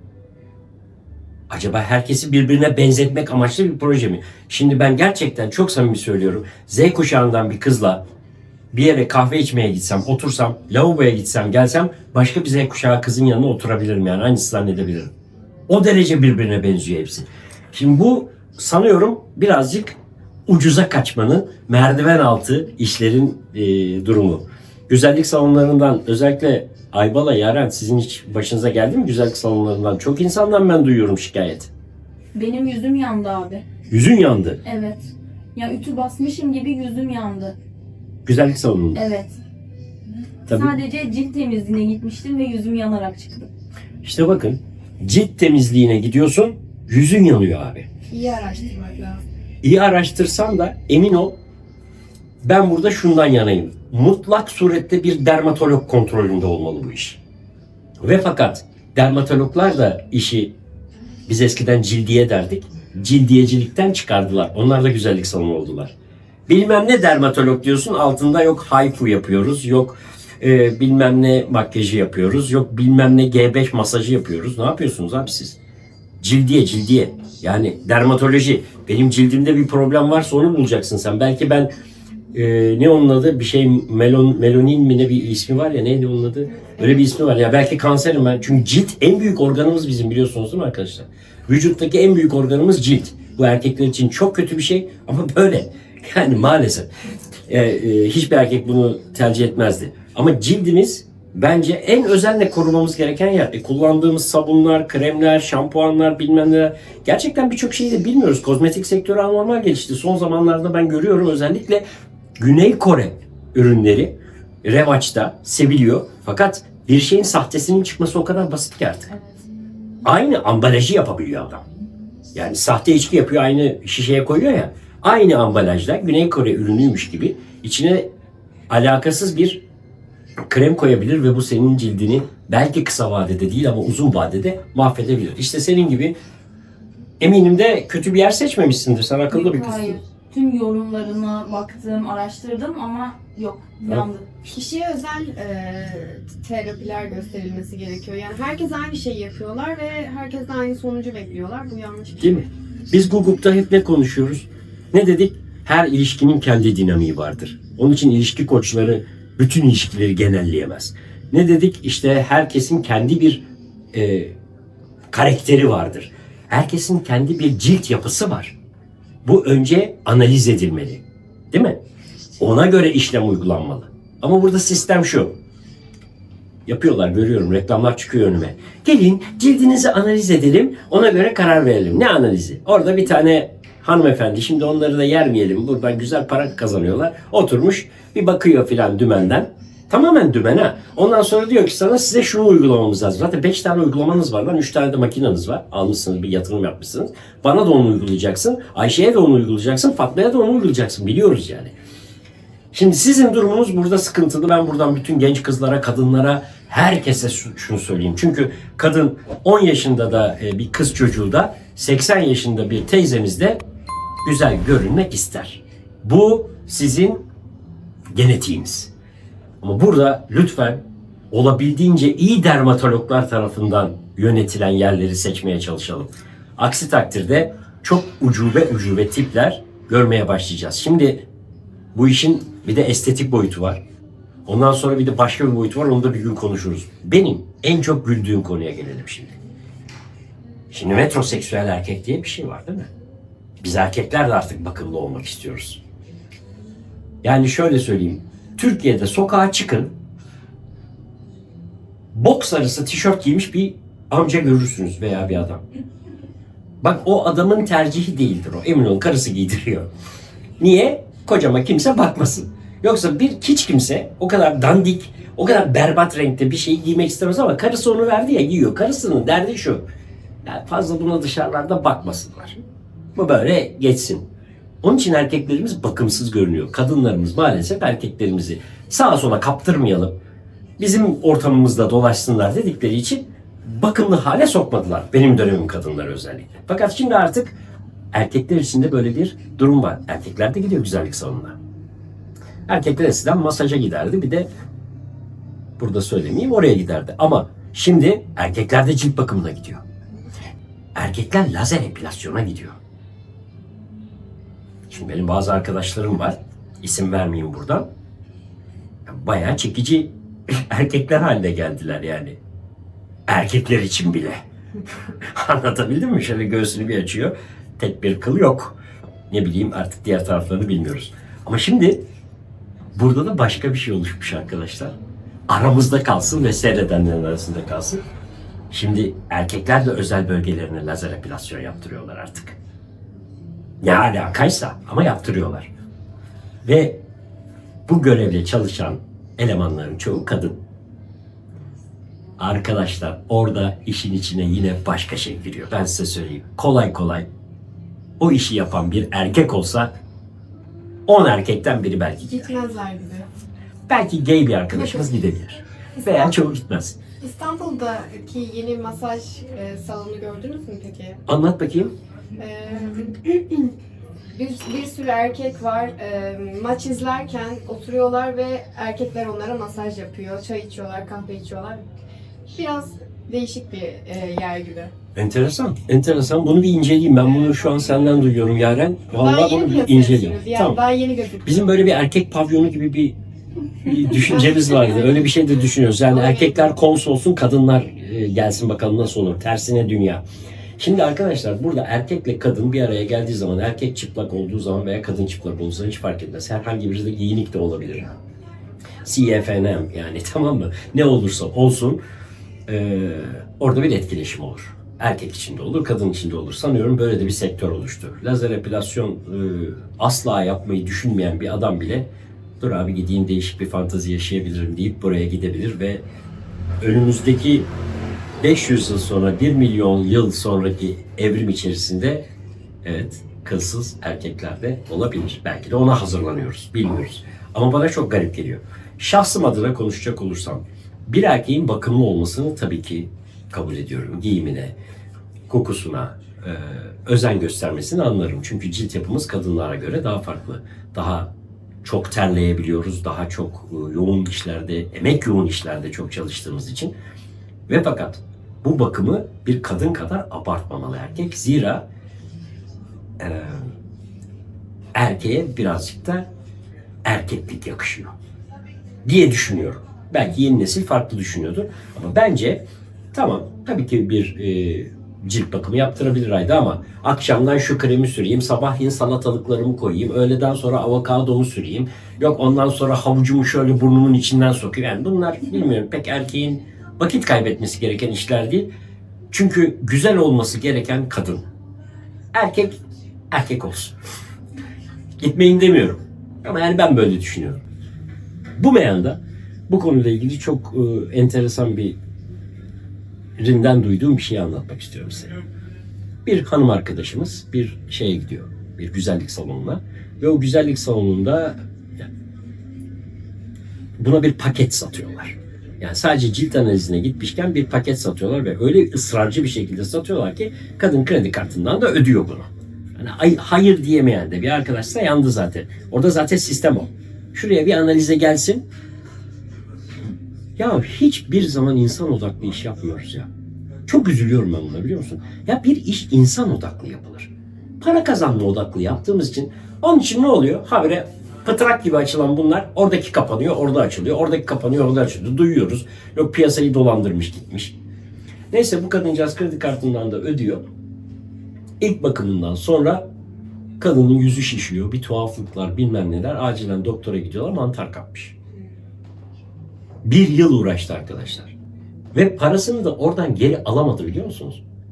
Acaba herkesi birbirine benzetmek amaçlı bir proje mi? Şimdi ben gerçekten çok samimi söylüyorum. Z kuşağından bir kızla bir yere kahve içmeye gitsem, otursam, lavaboya gitsem, gelsem başka bir Z kuşağı kızın yanına oturabilirim yani. Aynısı zannedebilirim. O derece birbirine benziyor hepsi. Şimdi bu sanıyorum birazcık ucuza kaçmanın merdiven altı işlerin e, durumu. Güzellik salonlarından özellikle Aybala Yaren sizin hiç başınıza geldi mi güzellik salonlarından? Çok insandan ben duyuyorum şikayet. Benim yüzüm yandı abi. Yüzün yandı. Evet. Ya ütü basmışım gibi yüzüm yandı. Güzellik salonunda. Evet. Tabii. Sadece cilt temizliğine gitmiştim ve yüzüm yanarak çıktı. İşte bakın cilt temizliğine gidiyorsun yüzün yanıyor abi. İyi araştırmak lazım. İyi araştırsan da emin ol ben burada şundan yanayım. Mutlak surette bir dermatolog kontrolünde olmalı bu iş. Ve fakat dermatologlar da işi biz eskiden cildiye derdik. Cildiyecilikten çıkardılar. Onlar da güzellik salonu oldular. Bilmem ne dermatolog diyorsun altında yok hayfu yapıyoruz. Yok e, bilmem ne makyajı yapıyoruz. Yok bilmem ne G5 masajı yapıyoruz. Ne yapıyorsunuz abi siz? Cildiye cildiye. Yani dermatoloji. Benim cildimde bir problem varsa onu bulacaksın sen. Belki ben e, ne onun adı bir şey melon, melonin mi ne bir ismi var ya neydi onun adı? Öyle bir ismi var ya belki kanserim ben. Çünkü cilt en büyük organımız bizim biliyorsunuz değil mi arkadaşlar? Vücuttaki en büyük organımız cilt. Bu erkekler için çok kötü bir şey ama böyle. Yani maalesef. E, e, hiçbir erkek bunu tercih etmezdi. Ama cildimiz bence en özenle korumamız gereken yer. E, kullandığımız sabunlar, kremler, şampuanlar bilmem neler. Gerçekten birçok şeyi de bilmiyoruz. Kozmetik sektörü anormal gelişti. Son zamanlarda ben görüyorum özellikle Güney Kore ürünleri revaçta seviliyor. Fakat bir şeyin sahtesinin çıkması o kadar basit ki artık. Aynı ambalajı yapabiliyor adam. Yani sahte içki yapıyor aynı şişeye koyuyor ya. Aynı ambalajla Güney Kore ürünüymüş gibi içine alakasız bir krem koyabilir ve bu senin cildini belki kısa vadede değil ama uzun vadede mahvedebilir. İşte senin gibi eminim de kötü bir yer seçmemişsindir. Sen akıllı bir kızsın. hayır. Tüm yorumlarına baktım, araştırdım ama yok. Yandı. Kişiye özel e, terapiler gösterilmesi gerekiyor. Yani herkes aynı şeyi yapıyorlar ve herkes de aynı sonucu bekliyorlar. Bu yanlış bir Değil şey. mi? Biz Google'da hep ne konuşuyoruz? Ne dedik? Her ilişkinin kendi dinamiği vardır. Onun için ilişki koçları bütün ilişkileri genelleyemez. Ne dedik? İşte herkesin kendi bir e, karakteri vardır. Herkesin kendi bir cilt yapısı var. Bu önce analiz edilmeli. Değil mi? Ona göre işlem uygulanmalı. Ama burada sistem şu. Yapıyorlar görüyorum reklamlar çıkıyor önüme. Gelin cildinizi analiz edelim ona göre karar verelim. Ne analizi? Orada bir tane hanımefendi şimdi onları da yermeyelim buradan güzel para kazanıyorlar. Oturmuş bir bakıyor filan dümenden. Tamamen dümen ha. Ondan sonra diyor ki sana size şunu uygulamamız lazım. Zaten 5 tane uygulamanız var lan. 3 tane de makineniz var. Almışsınız bir yatırım yapmışsınız. Bana da onu uygulayacaksın. Ayşe'ye de onu uygulayacaksın. Fatma'ya da onu uygulayacaksın. Biliyoruz yani. Şimdi sizin durumunuz burada sıkıntılı. Ben buradan bütün genç kızlara, kadınlara, herkese şu- şunu söyleyeyim. Çünkü kadın 10 yaşında da e, bir kız çocuğu da 80 yaşında bir teyzemiz de güzel görünmek ister. Bu sizin genetiğiniz. Ama burada lütfen olabildiğince iyi dermatologlar tarafından yönetilen yerleri seçmeye çalışalım. Aksi takdirde çok ucube ucube tipler görmeye başlayacağız. Şimdi bu işin bir de estetik boyutu var. Ondan sonra bir de başka bir boyutu var. Onu da bir gün konuşuruz. Benim en çok güldüğüm konuya gelelim şimdi. Şimdi metroseksüel erkek diye bir şey var değil mi? Biz erkekler de artık bakımlı olmak istiyoruz. Yani şöyle söyleyeyim. Türkiye'de sokağa çıkın. Boks arası tişört giymiş bir amca görürsünüz veya bir adam. Bak o adamın tercihi değildir o. Emin olun karısı giydiriyor. Niye? Kocama kimse bakmasın. Yoksa bir hiç kimse o kadar dandik, o kadar berbat renkte bir şey giymek istemez ama karısı onu verdi ya giyiyor. Karısının derdi şu. Yani fazla buna dışarılarda bakmasınlar. Bu böyle geçsin. Onun için erkeklerimiz bakımsız görünüyor. Kadınlarımız maalesef erkeklerimizi sağa sola kaptırmayalım. Bizim ortamımızda dolaşsınlar dedikleri için bakımlı hale sokmadılar. Benim dönemim kadınlar özellikle. Fakat şimdi artık erkekler için de böyle bir durum var. Erkekler de gidiyor güzellik salonuna. Erkekler eskiden masaja giderdi. Bir de burada söylemeyeyim oraya giderdi. Ama şimdi erkekler de cilt bakımına gidiyor. Erkekler lazer epilasyona gidiyor. Şimdi benim bazı arkadaşlarım var. İsim vermeyeyim buradan. Bayağı çekici erkekler haline geldiler yani. Erkekler için bile. Anlatabildim mi? Şöyle göğsünü bir açıyor. Tek bir kıl yok. Ne bileyim artık diğer taraflarını bilmiyoruz. Ama şimdi burada da başka bir şey oluşmuş arkadaşlar. Aramızda kalsın ve seyredenlerin arasında kalsın. Şimdi erkekler de özel bölgelerine lazer epilasyon yaptırıyorlar artık. Ne alakaysa ama yaptırıyorlar. Ve bu görevle çalışan elemanların çoğu kadın. Arkadaşlar orada işin içine yine başka şey giriyor. Ben size söyleyeyim. Kolay kolay o işi yapan bir erkek olsa 10 erkekten biri belki gider. Gitmezler gibi. Belki gay bir arkadaşımız gidebilir. Veya çoğu gitmez. İstanbul'daki yeni masaj e, salonu gördünüz mü peki? Anlat bakayım. Ee, bir, bir sürü erkek var. Ee, maç izlerken oturuyorlar ve erkekler onlara masaj yapıyor. Çay içiyorlar, kahve içiyorlar. Biraz değişik bir e, yer gibi. Enteresan. Enteresan. Bunu bir inceleyeyim. Ben bunu şu an senden duyuyorum Yaren. Vallahi bunu bir inceleyeyim. Yani Tamam. daha yeni gözüküyor. Bizim böyle bir erkek pavyonu gibi bir, bir düşüncemiz vardı. Öyle bir şey de düşünüyoruz. Yani erkekler kons olsun, kadınlar e, gelsin bakalım nasıl olur. Tersine dünya. Şimdi arkadaşlar burada erkekle kadın bir araya geldiği zaman, erkek çıplak olduğu zaman veya kadın çıplak olduğu zaman hiç fark etmez. Herhangi biri de giyinik de olabilir. CFNM yani tamam mı? Ne olursa olsun e, orada bir etkileşim olur. Erkek içinde olur, kadın içinde olur. Sanıyorum böyle de bir sektör oluştu. Lazer epilasyon e, asla yapmayı düşünmeyen bir adam bile dur abi gideyim değişik bir fantazi yaşayabilirim deyip buraya gidebilir ve önümüzdeki 500 yıl sonra 1 milyon yıl sonraki evrim içerisinde evet kılsız erkekler de olabilir. Belki de ona hazırlanıyoruz. Bilmiyoruz. Ama bana çok garip geliyor. Şahsım adına konuşacak olursam bir erkeğin bakımlı olmasını tabii ki kabul ediyorum. Giyimine, kokusuna, e, özen göstermesini anlarım. Çünkü cilt yapımız kadınlara göre daha farklı. Daha çok terleyebiliyoruz. Daha çok e, yoğun işlerde, emek yoğun işlerde çok çalıştığımız için. Ve fakat bu bakımı bir kadın kadar abartmamalı erkek. Zira e, erkeğe birazcık da erkeklik yakışıyor diye düşünüyorum. Belki yeni nesil farklı düşünüyordur. Ama bence tamam tabii ki bir e, cilt bakımı yaptırabilir Ayda ama akşamdan şu kremi süreyim, sabahleyin salatalıklarımı koyayım, öğleden sonra avokadomu süreyim, yok ondan sonra havucumu şöyle burnumun içinden sokayım. Yani bunlar bilmiyorum pek erkeğin vakit kaybetmesi gereken işler değil. Çünkü güzel olması gereken kadın. Erkek, erkek olsun. Gitmeyin demiyorum. Ama yani ben böyle düşünüyorum. Bu meyanda bu konuyla ilgili çok e, enteresan bir rinden duyduğum bir şeyi anlatmak istiyorum size. Bir hanım arkadaşımız bir şeye gidiyor. Bir güzellik salonuna. Ve o güzellik salonunda buna bir paket satıyorlar. Yani sadece cilt analizine gitmişken bir paket satıyorlar ve öyle ısrarcı bir şekilde satıyorlar ki kadın kredi kartından da ödüyor bunu. Yani ay- hayır diyemeyen de bir arkadaşsa yandı zaten. Orada zaten sistem o. Şuraya bir analize gelsin. Ya hiçbir zaman insan odaklı iş yapmıyoruz ya. Çok üzülüyorum ben buna biliyor musun? Ya bir iş insan odaklı yapılır. Para kazanma odaklı yaptığımız için onun için ne oluyor? Habire pıtrak gibi açılan bunlar oradaki kapanıyor, orada açılıyor. Oradaki kapanıyor, orada açılıyor. Duyuyoruz. Yok piyasayı dolandırmış gitmiş. Neyse bu kadıncağız kredi kartından da ödüyor. İlk bakımından sonra kadının yüzü şişiyor. Bir tuhaflıklar bilmem neler. Acilen doktora gidiyorlar mantar kapmış. Bir yıl uğraştı arkadaşlar. Ve parasını da oradan geri alamadı biliyor musunuz?